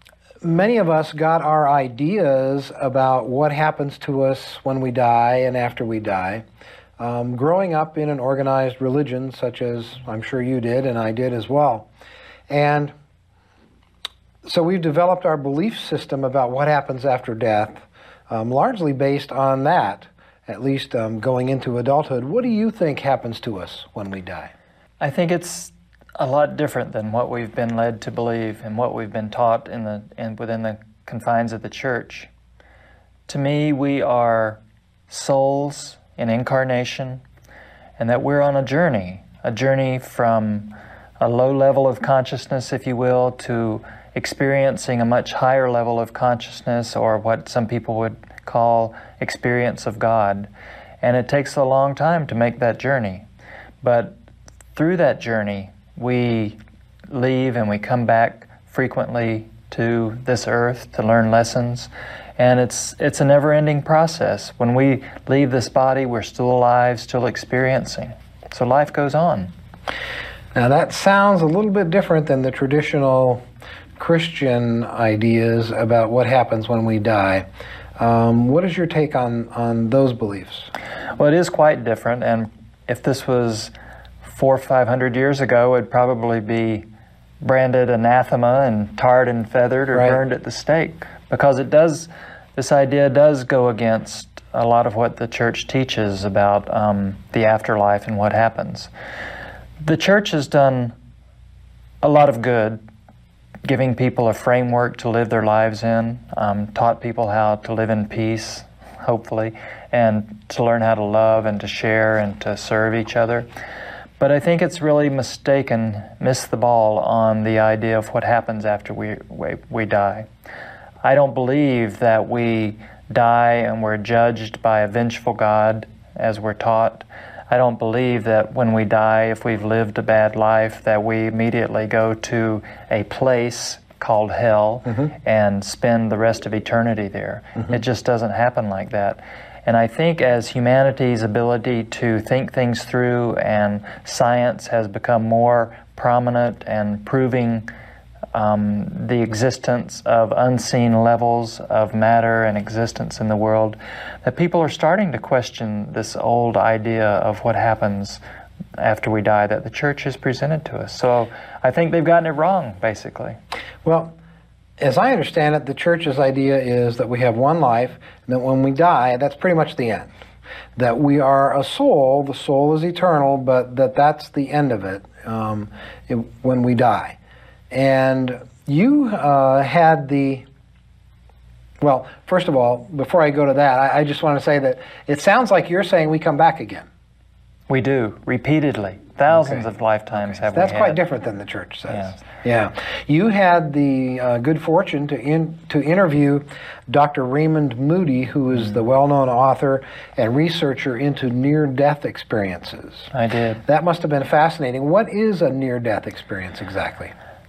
many of us got our ideas about what happens to us when we die and after we die. Um, growing up in an organized religion, such as I'm sure you did and I did as well. And so we've developed our belief system about what happens after death, um, largely based on that, at least um, going into adulthood. What do you think happens to us when we die? I think it's a lot different than what we've been led to believe and what we've been taught in the in, within the confines of the church. To me, we are souls in incarnation, and that we're on a journey, a journey from a low level of consciousness, if you will, to experiencing a much higher level of consciousness, or what some people would call experience of God. And it takes a long time to make that journey. But through that journey, we leave and we come back frequently to this earth to learn lessons. And it's, it's a never ending process. When we leave this body, we're still alive, still experiencing. So life goes on. Now, that sounds a little bit different than the traditional Christian ideas about what happens when we die. Um, what is your take on, on those beliefs? Well, it is quite different. And if this was four or five hundred years ago, it'd probably be branded anathema and tarred and feathered or Right. burned at the stake because it does, this idea does go against a lot of what the church teaches about um, the afterlife and what happens. The church has done a lot of good, giving people a framework to live their lives in, um, taught people how to live in peace, hopefully, and to learn how to love and to share and to serve each other. But I think it's really mistaken, missed the ball on the idea of what happens after we, we, we die. I don't believe that we die and we're judged by a vengeful God as we're taught. I don't believe that when we die, if we've lived a bad life, that we immediately go to a place called hell mm-hmm. and spend the rest of eternity there. Mm-hmm. It just doesn't happen like that. And I think as humanity's ability to think things through and science has become more prominent and proving um, the existence of unseen levels of matter and existence in the world, that people are starting to question this old idea of what happens after we die that the church has presented to us. So I think they've gotten it wrong, basically. Well, as I understand it, the church's idea is that we have one life, and that when we die, that's pretty much the end. That we are a soul, the soul is eternal, but that that's the end of it, um, it when we die. And you uh, had the well, first of all, before I go to that, I, I just want to say that it sounds like you're saying we come back again. We do, repeatedly. Thousands Okay. of lifetimes have That's we quite different than the church says. Yes. Yeah. You had the uh, good fortune to in, to interview Dr. Raymond Moody, who is Mm-hmm. the well-known author and researcher into near-death experiences. I did. That must have been fascinating. What is a near-death experience exactly?